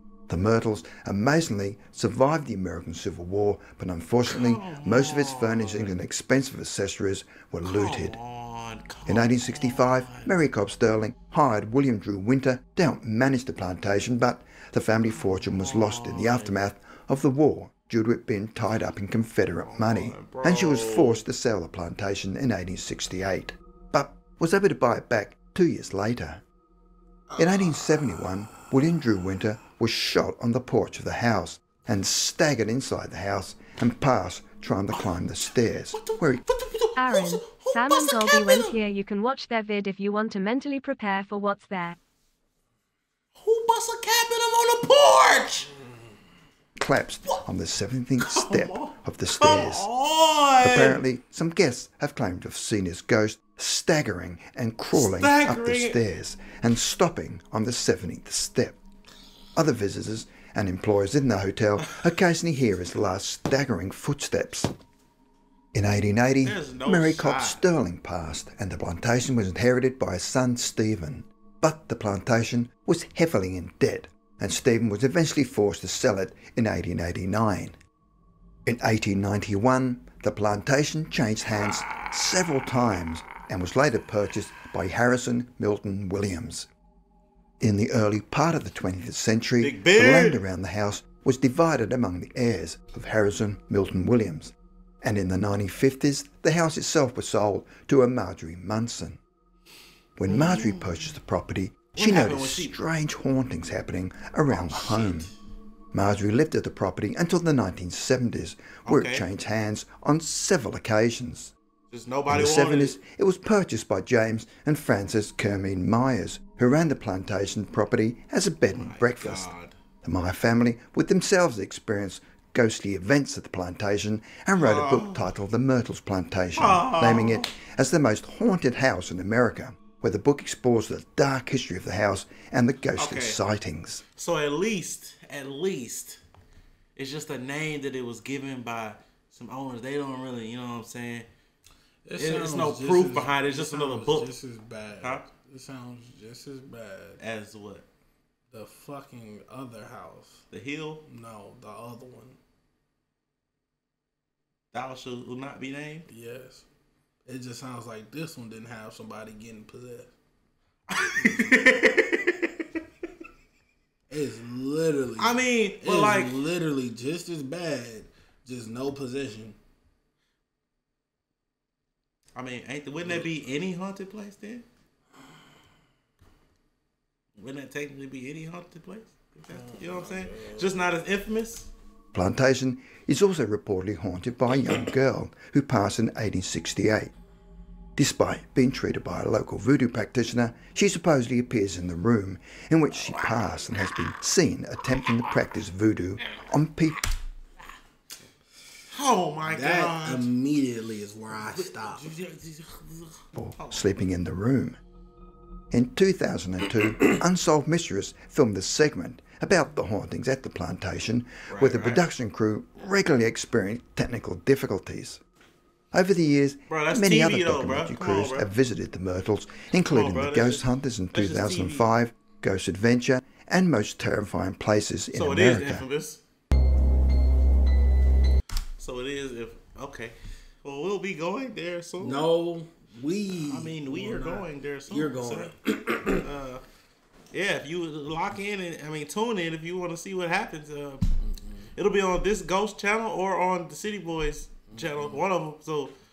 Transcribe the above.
The Myrtles amazingly survived the American Civil War, but unfortunately, most of its furnishings and expensive accessories were looted. On, In 1865, Mary Cobb Stirling hired William Drew Winter to help manage the plantation, but the family fortune was lost in the aftermath of the war due to it being tied up in Confederate money, and she was forced to sell the plantation in 1868, but was able to buy it back two years later. In 1871, William Drew Winter was shot on the porch of the house and staggered inside the house and passed trying to climb the stairs, where he Aaron, who Sam bust and a Colby cap went in- here. You can watch their vid if you want to mentally prepare for what's there. Who bust a cap in him on the porch? collapsed on the 17th step on. of the Come stairs. on. Apparently, some guests have claimed to have seen his ghost staggering and crawling up the stairs and stopping on the 17th step. Other visitors and employers in the hotel occasionally hear his last staggering footsteps. In 1880, no Mary shot. Stirling passed and the plantation was inherited by his son Stephen. But the plantation was heavily in debt and Stephen was eventually forced to sell it in 1889. In 1891, the plantation changed hands several times and was later purchased by Harrison Milton Williams. In the early part of the 20th century, the land around the house was divided among the heirs of Harrison Milton Williams, and in the 1950s, the house itself was sold to a Marjorie Munson. When Marjorie purchased the property, she noticed strange hauntings happening around the home. Marjorie lived at the property until the 1970s, where Okay. it changed hands on several occasions. In the wanted 70s, it. it was purchased by James and Frances Kermeen Myers, who ran the plantation property as a bed and breakfast. God. The Meyer family would themselves experience ghostly events at the plantation and wrote a book oh. titled The Myrtles Plantation, oh. naming it as the most haunted house in America, where the book explores the dark history of the house and the ghostly Okay. sightings. So at least, at least, it's just a name that it was given by some owners. They don't really, you know what I'm saying? It It- it's no proof as- behind it, it's just another book. This is bad. Huh? It sounds just as bad. As what? The fucking other house. The hill? No, the other one. Thou shall not be named? Yes. It just sounds like this one didn't have somebody getting possessed. it's literally. I mean, it's like, literally just as bad, just no possession. I mean, ain't wouldn't that be any haunted place then? Wouldn't that technically be any haunted place? You know what I'm uh, saying? Just not as infamous. Plantation is also reportedly haunted by a young girl who passed in 1868. Despite being treated by a local voodoo practitioner, she supposedly appears in the room in which she passed and has been seen attempting to practice voodoo on people Oh my That god! immediately is where I stop. sleeping in the room. In 2002, Unsolved Mysteries filmed a segment about the hauntings at the plantation, where the production crew regularly experienced technical difficulties. Over the years, Bro, many TV other though, documentary Come on, crews bro. have visited the Myrtles, including bro, the Ghost Hunters in 2005, Ghost Adventure, and Most Terrifying Places in So it is America. infamous. So it is if okay. Well, we'll be going there soon. No, we. I mean we are not. going there soon. You're going. so, uh, yeah, if you lock in and I mean tune in if you want to see what happens. Uh, it'll be on this Ghost channel or on the City Boys channel, one of them. So